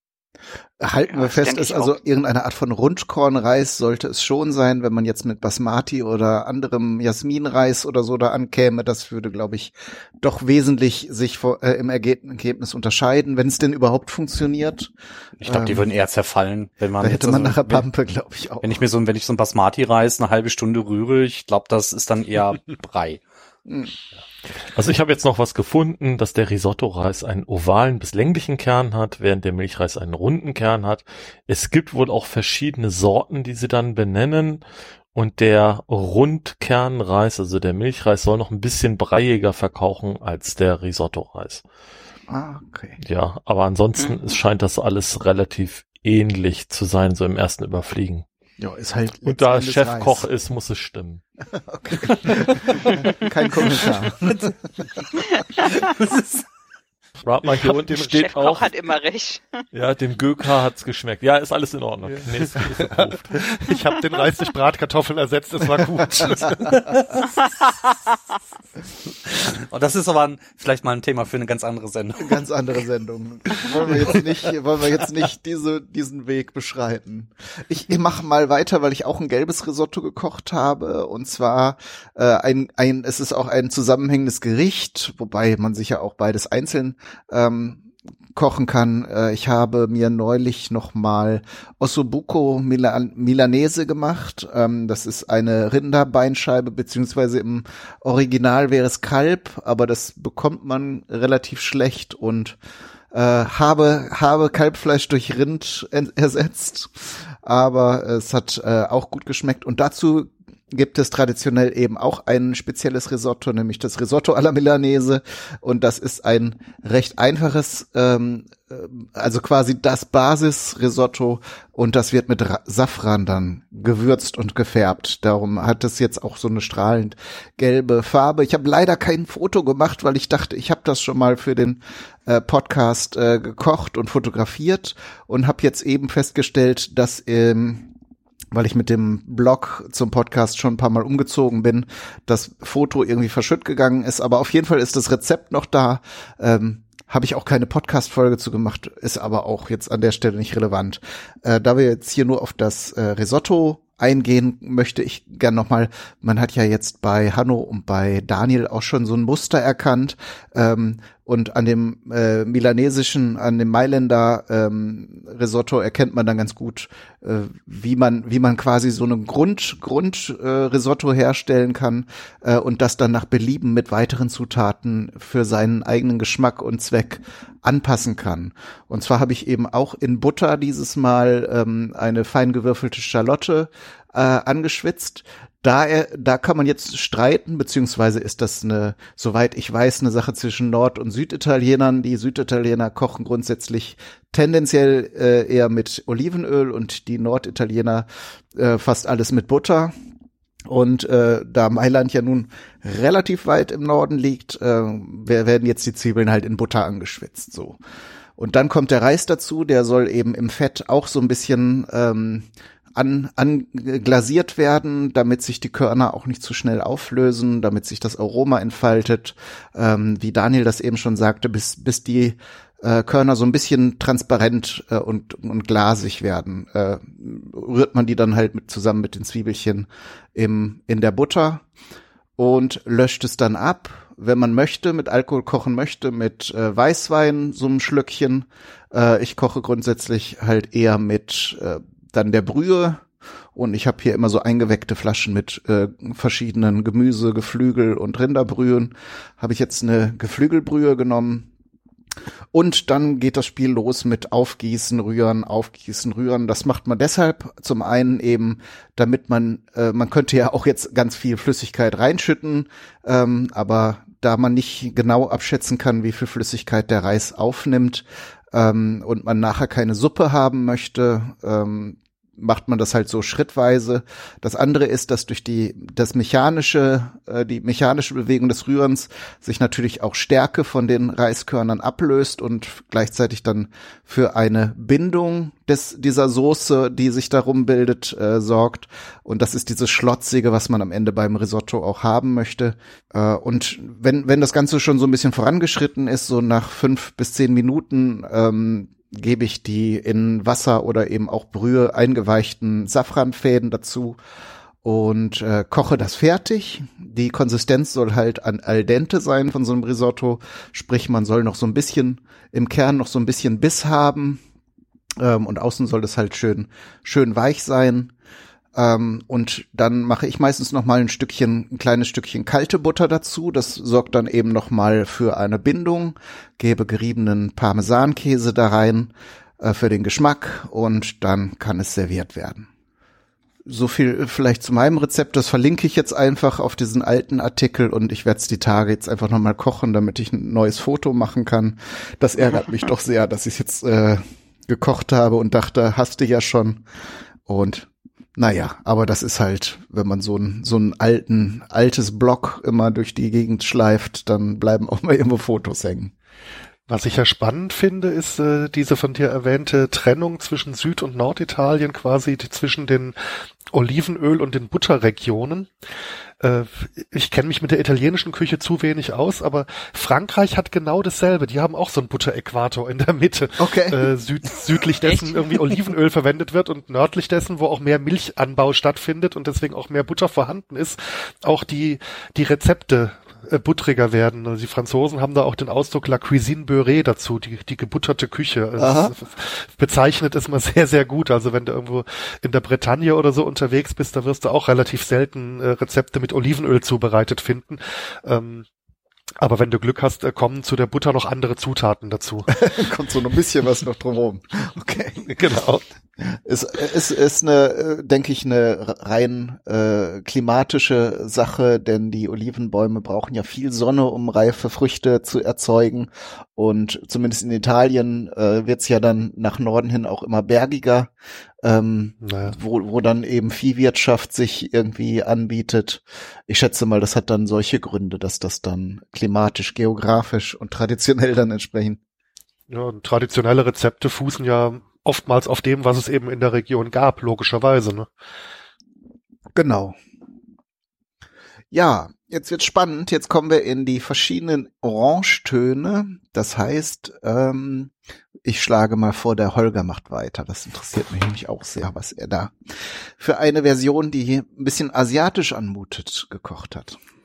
Halten ja, wir fest, ist also auch. irgendeine Art von Rundkornreis sollte es schon sein, wenn man jetzt mit Basmati oder anderem Jasminreis oder so da ankäme. Das würde, glaube ich, doch wesentlich sich vor, äh, im Ergebnis unterscheiden, wenn es denn überhaupt funktioniert. Ich glaube, ähm, die würden eher zerfallen, wenn man. Da hätte man also, nachher Pampe, glaube ich auch. Wenn ich mir so, wenn ich so ein Basmati-Reis eine halbe Stunde rühre, ich glaube, das ist dann eher Brei. Hm. Also ich habe jetzt noch was gefunden, dass der Risotto-Reis einen ovalen bis länglichen Kern hat, während der Milchreis einen runden Kern hat. Es gibt wohl auch verschiedene Sorten, die sie dann benennen. Und der Rundkernreis, also der Milchreis, soll noch ein bisschen breiiger verkaufen als der Risotto-Reis. Ah, okay. Ja, aber ansonsten mhm. scheint das alles relativ ähnlich zu sein, so im ersten Überfliegen. Ja, ist halt. Und da es Chefkoch ist, muss es stimmen. okay. Kein Kommentar. Rat mal, hier unten steht Chefkoch auch. hat immer recht. Ja, dem Göker hat's geschmeckt. Ja, ist alles in Ordnung. Ja. Nee, ich habe den Reis durch Bratkartoffeln ersetzt, es war gut. Und das ist aber ein, vielleicht mal ein Thema für eine ganz andere Sendung. Ganz andere Sendung. Wollen wir jetzt nicht, wollen wir jetzt nicht diese, diesen Weg beschreiten. Ich, ich mache mal weiter, weil ich auch ein gelbes Risotto gekocht habe. Und zwar äh, ein, ein, es ist auch ein zusammenhängendes Gericht, wobei man sich ja auch beides einzeln ähm, kochen kann. Äh, ich habe mir neulich noch mal Ossobuco Milan Milanese gemacht. Ähm, das ist eine Rinderbeinscheibe, beziehungsweise im Original wäre es Kalb, aber das bekommt man relativ schlecht und äh, habe, habe Kalbfleisch durch Rind ersetzt, aber es hat äh, auch gut geschmeckt und dazu gibt es traditionell eben auch ein spezielles Risotto, nämlich das Risotto alla Milanese. Und das ist ein recht einfaches, ähm, äh, also quasi das Basisrisotto. Und das wird mit Safran dann gewürzt und gefärbt. Darum hat es jetzt auch so eine strahlend gelbe Farbe. Ich habe leider kein Foto gemacht, weil ich dachte, ich habe das schon mal für den äh, Podcast äh, gekocht und fotografiert und habe jetzt eben festgestellt, dass ähm, weil ich mit dem Blog zum Podcast schon ein paar Mal umgezogen bin, das Foto irgendwie verschütt gegangen ist. Aber auf jeden Fall ist das Rezept noch da. Ähm, habe ich auch keine Podcast-Folge zu gemacht, ist aber auch jetzt an der Stelle nicht relevant. Äh, da wir jetzt hier nur auf das äh, Risotto eingehen, möchte ich gern nochmal, man hat ja jetzt bei Hanno und bei Daniel auch schon so ein Muster erkannt ähm, und an dem äh, milanesischen, an dem Mailänder ähm, Risotto erkennt man dann ganz gut, äh, wie man wie man quasi so einen Grund Grund äh, Risotto herstellen kann äh, und das dann nach Belieben mit weiteren Zutaten für seinen eigenen Geschmack und Zweck anpassen kann. Und zwar habe ich eben auch in Butter dieses Mal ähm, eine fein gewürfelte Schalotte äh, angeschwitzt. Da, da kann man jetzt streiten, beziehungsweise ist das eine, soweit ich weiß, eine Sache zwischen Nord- und Süditalienern. Die Süditaliener kochen grundsätzlich tendenziell äh, eher mit Olivenöl und die Norditaliener äh, fast alles mit Butter. Und äh, da Mailand ja nun relativ weit im Norden liegt, äh, werden jetzt die Zwiebeln halt in Butter angeschwitzt. So. Und dann kommt der Reis dazu, der soll eben im Fett auch so ein bisschen ähm, an, anglasiert werden, damit sich die Körner auch nicht zu schnell auflösen, damit sich das Aroma entfaltet, ähm, wie Daniel das eben schon sagte, bis, bis die äh, Körner so ein bisschen transparent äh, und, und glasig werden, äh, rührt man die dann halt mit, zusammen mit den Zwiebelchen im, in der Butter und löscht es dann ab. Wenn man möchte, mit Alkohol kochen möchte, mit äh, Weißwein, so ein Schlückchen. Äh, ich koche grundsätzlich halt eher mit äh, dann der Brühe und ich habe hier immer so eingeweckte Flaschen mit äh, verschiedenen Gemüse, Geflügel und Rinderbrühen. Habe ich jetzt eine Geflügelbrühe genommen. Und dann geht das Spiel los mit Aufgießen, Rühren, Aufgießen, Rühren. Das macht man deshalb zum einen eben, damit man, äh, man könnte ja auch jetzt ganz viel Flüssigkeit reinschütten, ähm, aber da man nicht genau abschätzen kann, wie viel Flüssigkeit der Reis aufnimmt, ähm, und man nachher keine Suppe haben möchte, ähm, macht man das halt so schrittweise. Das andere ist, dass durch die das mechanische äh, die mechanische Bewegung des Rührens sich natürlich auch Stärke von den Reiskörnern ablöst und gleichzeitig dann für eine Bindung des dieser Soße, die sich darum bildet, äh, sorgt. Und das ist dieses schlotzige, was man am Ende beim Risotto auch haben möchte. Äh, und wenn wenn das Ganze schon so ein bisschen vorangeschritten ist, so nach fünf bis zehn Minuten ähm, gebe ich die in Wasser oder eben auch Brühe eingeweichten Safranfäden dazu und äh, koche das fertig. Die Konsistenz soll halt an al dente sein von so einem Risotto, sprich man soll noch so ein bisschen im Kern noch so ein bisschen Biss haben ähm, und außen soll das halt schön schön weich sein. Ähm, und dann mache ich meistens noch mal ein Stückchen, ein kleines Stückchen kalte Butter dazu. Das sorgt dann eben noch mal für eine Bindung. Gebe geriebenen Parmesankäse da rein äh, für den Geschmack und dann kann es serviert werden. so viel vielleicht zu meinem Rezept. Das verlinke ich jetzt einfach auf diesen alten Artikel und ich werde es die Tage jetzt einfach nochmal kochen, damit ich ein neues Foto machen kann. Das ärgert mich doch sehr, dass ich jetzt äh, gekocht habe und dachte, hast du ja schon. Und naja, aber das ist halt, wenn man so ein so ein alten, altes Block immer durch die Gegend schleift, dann bleiben auch mal irgendwo Fotos hängen. Was ich ja spannend finde, ist äh, diese von dir erwähnte Trennung zwischen Süd- und Norditalien, quasi zwischen den Olivenöl- und den Butterregionen. Äh, ich kenne mich mit der italienischen Küche zu wenig aus, aber Frankreich hat genau dasselbe. Die haben auch so einen Butteräquator in der Mitte. Okay. Äh, süd südlich dessen irgendwie Olivenöl verwendet wird und nördlich dessen, wo auch mehr Milchanbau stattfindet und deswegen auch mehr Butter vorhanden ist, auch die, die Rezepte äh, buttriger werden. Also die Franzosen haben da auch den Ausdruck La Cuisine Beurrée dazu, die, die gebutterte Küche. Das bezeichnet es mal sehr, sehr gut. Also wenn du irgendwo in der Bretagne oder so unterwegs bist, da wirst du auch relativ selten äh, Rezepte mit Olivenöl zubereitet finden. Ähm, aber wenn du Glück hast, äh, kommen zu der Butter noch andere Zutaten dazu. Kommt so ein bisschen was noch drumherum. Okay. Genau. Es ist, ist eine, äh, denke ich, eine rein äh, klimatische Sache, denn die Olivenbäume brauchen ja viel Sonne, um reife Früchte zu erzeugen. Und zumindest in Italien äh, wird es ja dann nach Norden hin auch immer bergiger, ähm, naja. wo, wo dann eben Viehwirtschaft sich irgendwie anbietet. Ich schätze mal, das hat dann solche Gründe, dass das dann klimatisch, geografisch und traditionell dann entsprechend ja, und traditionelle Rezepte fußen ja oftmals auf dem, was es eben in der Region gab, logischerweise. Ne? Genau. Ja, jetzt wird spannend. Jetzt kommen wir in die verschiedenen Orangetöne. Das heißt, ähm, ich schlage mal vor, der Holger macht weiter. Das interessiert mich nämlich auch sehr, was er da für eine Version, die ein bisschen asiatisch anmutet, gekocht hat.